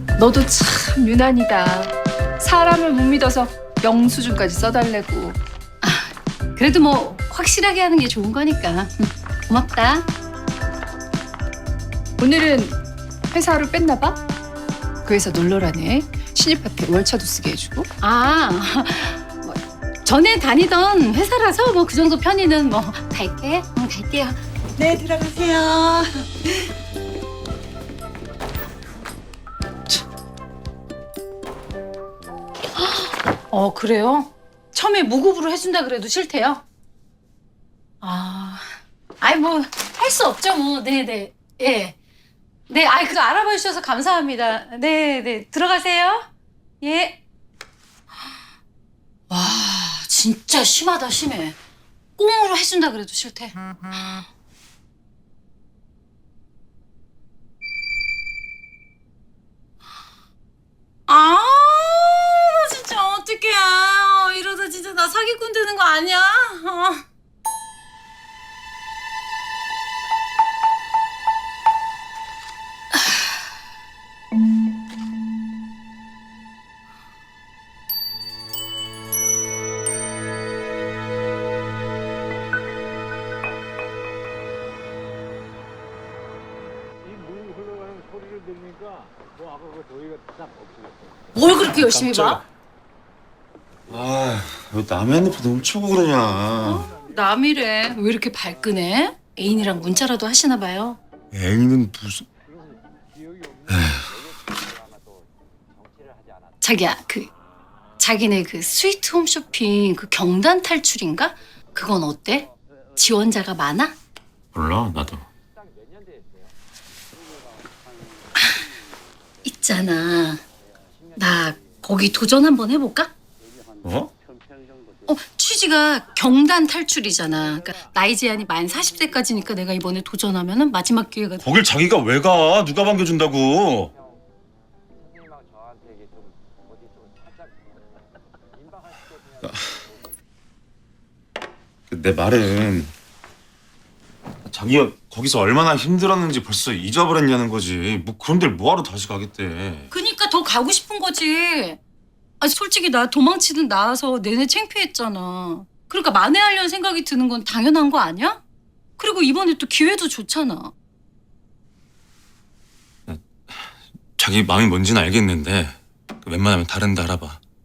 너도 참 유난이다. 사람을 못 믿어서 영수증까지 써달래고. 그래도 뭐 확실하게 하는 게 좋은 거니까. 고맙다. 오늘은 회사 하루 뺐나 봐? 그 회사 놀러라네. 신입한테 월차도 쓰게 해주고. 아, 뭐, 전에 다니던 회사라서 뭐 그 정도 편의는 뭐 갈게. 응, 갈게요. 네, 들어가세요. 어, 그래요? 처음에 무급으로 해준다 그래도 싫대요? 아, 아이 뭐 할 수 없죠 뭐. 네네. 예. 네, 아이 그거 알아봐 주셔서 감사합니다. 네, 네. 들어가세요. 예. 와, 진짜 심하다 심해. 꽁으로 해준다 그래도 싫대. 아, 나 진짜 어떡해. 아, 이러다 진짜 나 사기꾼 되는 거 아니야? 아. 들으니까 뭐 그. 뭘 그렇게 열심히 봐? 아, 왜 남의 핸드폰 훔치고 그러냐. 남이래. 왜 이렇게 발끈해? 애인이랑 문자라도 하시나 봐요. 애인은 무슨... 자기야, 그 자기네 그 스위트 홈 쇼핑 그 경단 탈출인가? 그건 어때? 지원자가 많아? 몰라, 나도. 있잖아. 나 거기 도전 한번 해볼까? 어? 어, 취지가 경단 탈출이잖아. 그러니까 나이 제한이 만 40세까지니까 내가 이번에 도전하면은 마지막 기회가 거길 자기가 왜 가? 누가 반겨준다고? 그냥 내 말은 자기가 거기서 얼마나 힘들었는지 벌써 잊어버렸냐는 거지. 뭐 그런 데를 뭐하러 다시 가겠대. 그니까 더 가고 싶은 거지. 아, 솔직히 나 도망치든 나와서 내내 창피했잖아. 그러니까 만회하려는 생각이 드는 건 당연한 거 아니야? 그리고 이번에 또 기회도 좋잖아. 자기 마음이 뭔지는 알겠는데 그 웬만하면 다른 데 알아봐.